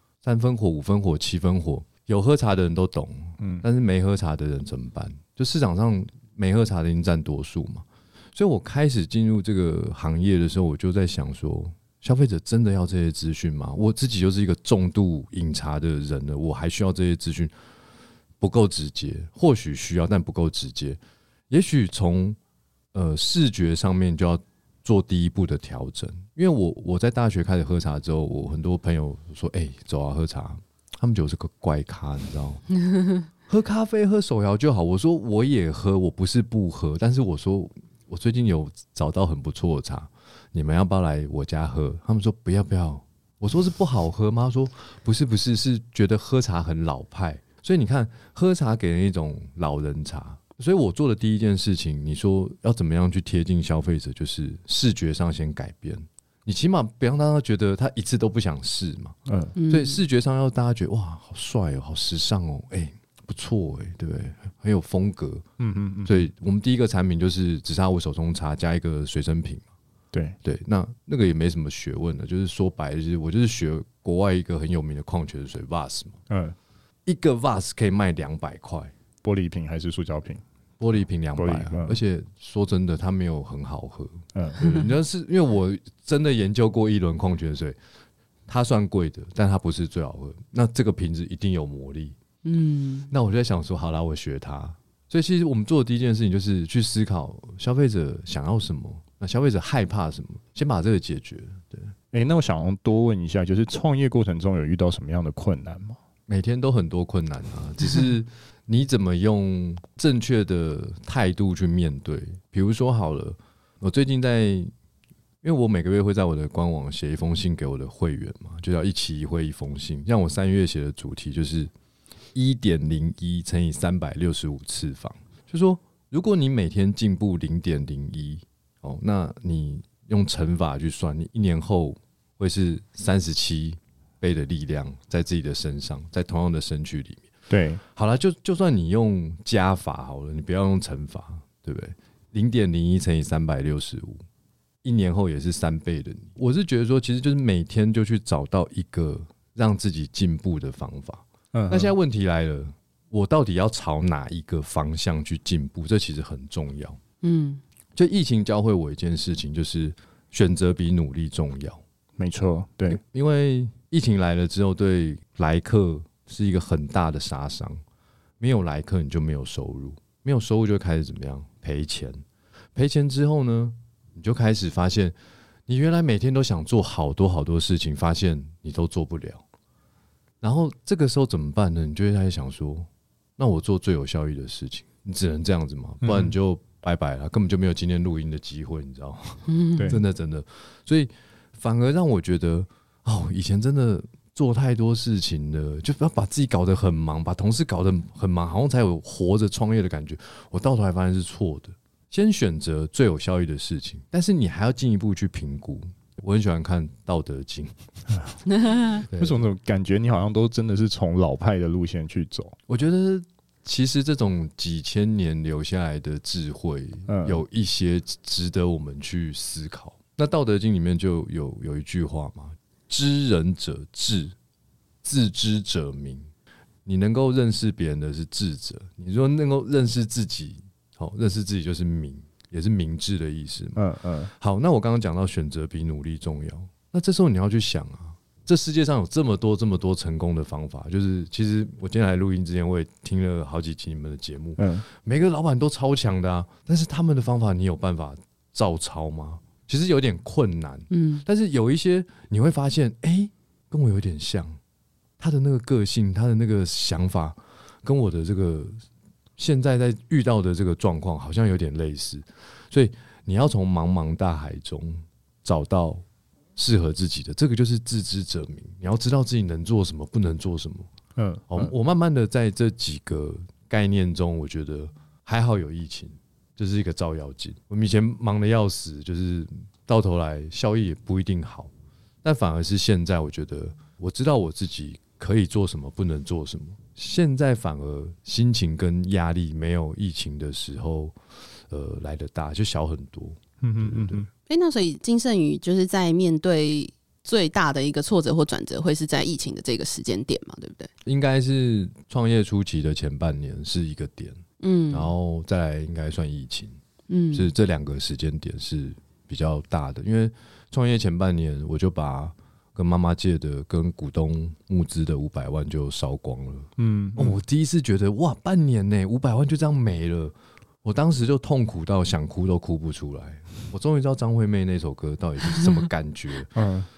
三分火、五分火、七分火，有喝茶的人都懂，嗯，但是没喝茶的人怎么办？就市场上没喝茶的人占多数嘛，所以我开始进入这个行业的时候，我就在想说，消费者真的要这些资讯吗？我自己就是一个重度饮茶的人了，我还需要这些资讯？不够直接，或许需要，但不够直接。也许从呃视觉上面就要。做第一步的调整，因为我我在大学开始喝茶之后，我很多朋友说：“哎、走啊，喝茶。”他们觉得我是个怪咖，你知道吗？喝咖啡、喝手摇就好。我说我也喝，我不是不喝，但是我说我最近有找到很不错的茶，你们要不要来我家喝？他们说不要不要。我说是不好喝吗？他说不是不是，是觉得喝茶很老派。所以你看，喝茶给人一种老人茶。所以我做的第一件事情，你说要怎么样去贴近消费者，就是视觉上先改变。你起码不要让他觉得他一次都不想试嘛。嗯，所以视觉上要大家觉得哇，好帅哦，好时尚哦，哎，不错哎，对不对？很有风格。嗯嗯嗯。所以我们第一个产品就是紫砂壶手冲茶加一个随身瓶。对对，那那个也没什么学问的，就是说白了，就是我就是学国外一个很有名的矿泉水 Vase 嘛。嗯，一个 Vase 可以卖两百块。玻璃瓶还是塑胶瓶？玻璃瓶两百，而且说真的，它没有很好喝。嗯，你要是因为我真的研究过一轮矿泉水，它算贵的，但它不是最好喝。那这个瓶子一定有魔力。嗯，那我就在想说，好啦，我学他。所以其实我们做的第一件事情就是去思考消费者想要什么，那消费者害怕什么，先把这个解决。对，哎、欸，那我想多问一下，就是创业过程中有遇到什么样的困难吗？每天都很多困难啊，只是。你怎么用正确的态度去面对？比如说好了，我最近在，因为我每个月会在我的官网写一封信给我的会员嘛，就要一期一会一封信。像我三月写的主题就是一点零一乘以三百六十五次方，就说如果你每天进步零点零一哦，那你用乘法去算，你一年后会是三十七倍的力量在自己的身上，在同样的身躯里面。对，好了，就就算你用加法好了，你不要用乘法，对不对？零点零一乘以三百六十五，一年后也是三倍的你。我是觉得说，其实就是每天就去找到一个让自己进步的方法。嗯，那现在问题来了，我到底要朝哪一个方向去进步？这其实很重要。嗯，就疫情教会我一件事情，就是选择比努力重要。没错，对，因为疫情来了之后，对来客。是一个很大的杀伤，没有来客你就没有收入，没有收入就会开始怎么样？赔钱，赔钱之后呢，你就开始发现，你原来每天都想做好多好多事情，发现你都做不了。然后这个时候怎么办呢？你就会开始想说，那我做最有效益的事情，你只能这样子嘛，不然你就拜拜了，根本就没有今天录音的机会，你知道吗？对，真的真的，所以反而让我觉得，哦，以前真的。做太多事情了，就不要把自己搞得很忙，把同事搞得很忙，好像才有活着创业的感觉。我到头来发现是错的。先选择最有效益的事情，但是你还要进一步去评估。我很喜欢看《道德经》，为什么感觉你好像都真的是从老派的路线去走？我觉得其实这种几千年留下来的智慧，有一些值得我们去思考。那《道德经》里面就有有一句话嘛。知人者智，自知者明。你能够认识别人的是智者，你说能够认识自己，好，认识自己就是明，也是明智的意思嘛。嗯嗯。好，那我刚刚讲到选择比努力重要，那这时候你要去想啊，这世界上有这么多这么多成功的方法，就是其实我今天来录音之前，我也听了好几期你们的节目，嗯，每个老板都超强的啊，但是他们的方法，你有办法照抄吗？其实有点困难，嗯，但是有一些你会发现，哎，跟我有点像，他的那个个性，他的那个想法，跟我的这个现在在遇到的这个状况好像有点类似，所以你要从茫茫大海中找到适合自己的，这个就是自知者明。你要知道自己能做什么，不能做什么。嗯，我我慢慢的在这几个概念中，我觉得还好有疫情，这、就是一个照妖镜。我们以前忙的要死，就是到头来效益也不一定好，但反而是现在，我觉得我知道我自己可以做什么，不能做什么。现在反而心情跟压力没有疫情的时候，呃，来的大，就小很多。嗯嗯嗯嗯。哎，那所以金圣宇就是在面对最大的一个挫折或转折，会是在疫情的这个时间点嘛？对不对？应该是创业初期的前半年是一个点，嗯，然后再来应该算疫情，嗯，是这两个时间点是比较大的。因为创业前半年，我就把跟妈妈借的、跟股东募资的五百万就烧光了，嗯，嗯，哦，我第一次觉得哇，半年呢五百万就这样没了。我当时就痛苦到想哭都哭不出来。我终于知道张惠妹那首歌到底是什么感觉。嗯，